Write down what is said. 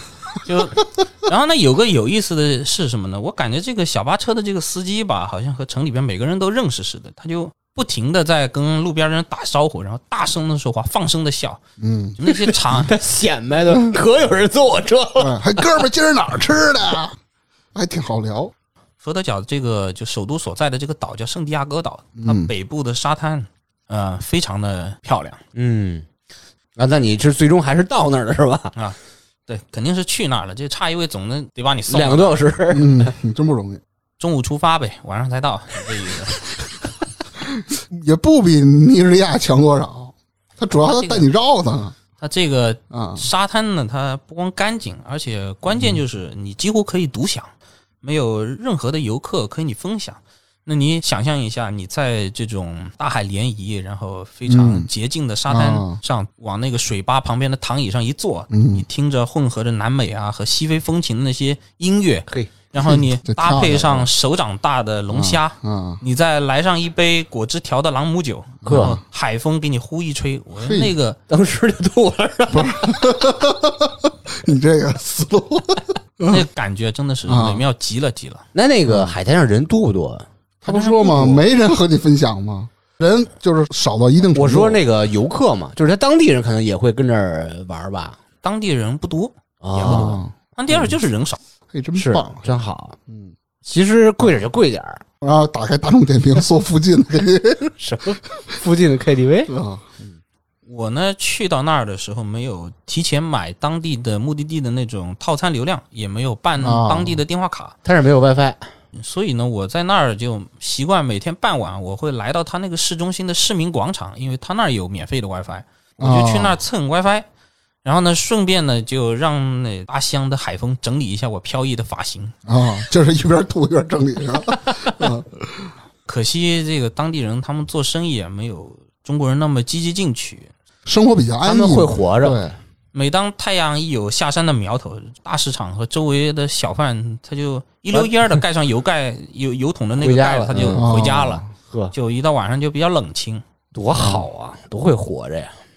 就，然后呢，有个有意思的是什么呢？我感觉这个小巴车的这个司机吧，好像和城里边每个人都认识似的，他就不停的在跟路边人打招呼，然后大声的说话，放声的笑，嗯，就那些 场他显摆的，可有人坐我车了。对，还哥们儿今儿哪儿吃的呀？还挺好聊，佛得角这个就首都所在的这个岛叫圣地亚哥岛，它嗯北部的沙滩，呃，非常的漂亮。嗯，啊，那你是最终还是到那儿了是吧？对，肯定是去那儿了。这差一位总的得把你送两了个多小时， 嗯，你真不容易，中午出发呗，晚上才到，这意 思。嗯也不比尼日利亚强多少。他主要他带你绕呢它这个啊，沙滩呢，它不光干净，而且关嗯键就是你几乎可以独享，没有任何的游客可以你分享。那你想象一下，你在这种大海涟漪，然后非常嗯洁净的沙滩啊上，往那个水吧旁边的躺椅上一坐，嗯你听着混合着南美啊和西非风情的那些音乐，嘿，然 后你这搭跳配的上手掌大的龙虾，啊，嗯你再来上一杯果汁调的朗姆酒，呵然后海风给你呼一吹，我嘿那个当时就吐了。你这个思路，那个感觉真的是嗯啊美妙极了，极了。 那那个海滩上人多不啊多？他不说吗？没人和你分享吗？人就是少到一定程度。我说那个游客嘛，就是他当地人可能也会跟这儿玩儿吧。当地人不多，啊，啊，那第二就是人少，嘿，真是棒！真好。嗯，其实贵点儿就贵点儿，然后打开大众点评搜附近 的给你什么附近的 KTV 啊，我呢去到那儿的时候没有提前买当地的目的地的那种套餐流量，也没有办啊当地的电话卡，但是没有 WiFi。所以呢我在那儿就习惯每天傍晚我会来到他那个市中心的市民广场，因为他那儿有免费的 WiFi，我就去哦那儿蹭 WiFi。然后呢，顺便呢，就让那阿香的海风整理一下我飘逸的发型。啊，就是一边吐一边整理是吧？可惜这个当地人他们做生意也没有中国人那么积极进取。生活比较安逸他嘛，们会活着对，每当太阳一有下山的苗头，大市场和周围的小贩他就一溜烟儿的盖上油盖、油油桶的那个回家盖，了哦他就嗯回家了，呵，就一到晚上就比较冷清。多好啊，多会活着呀！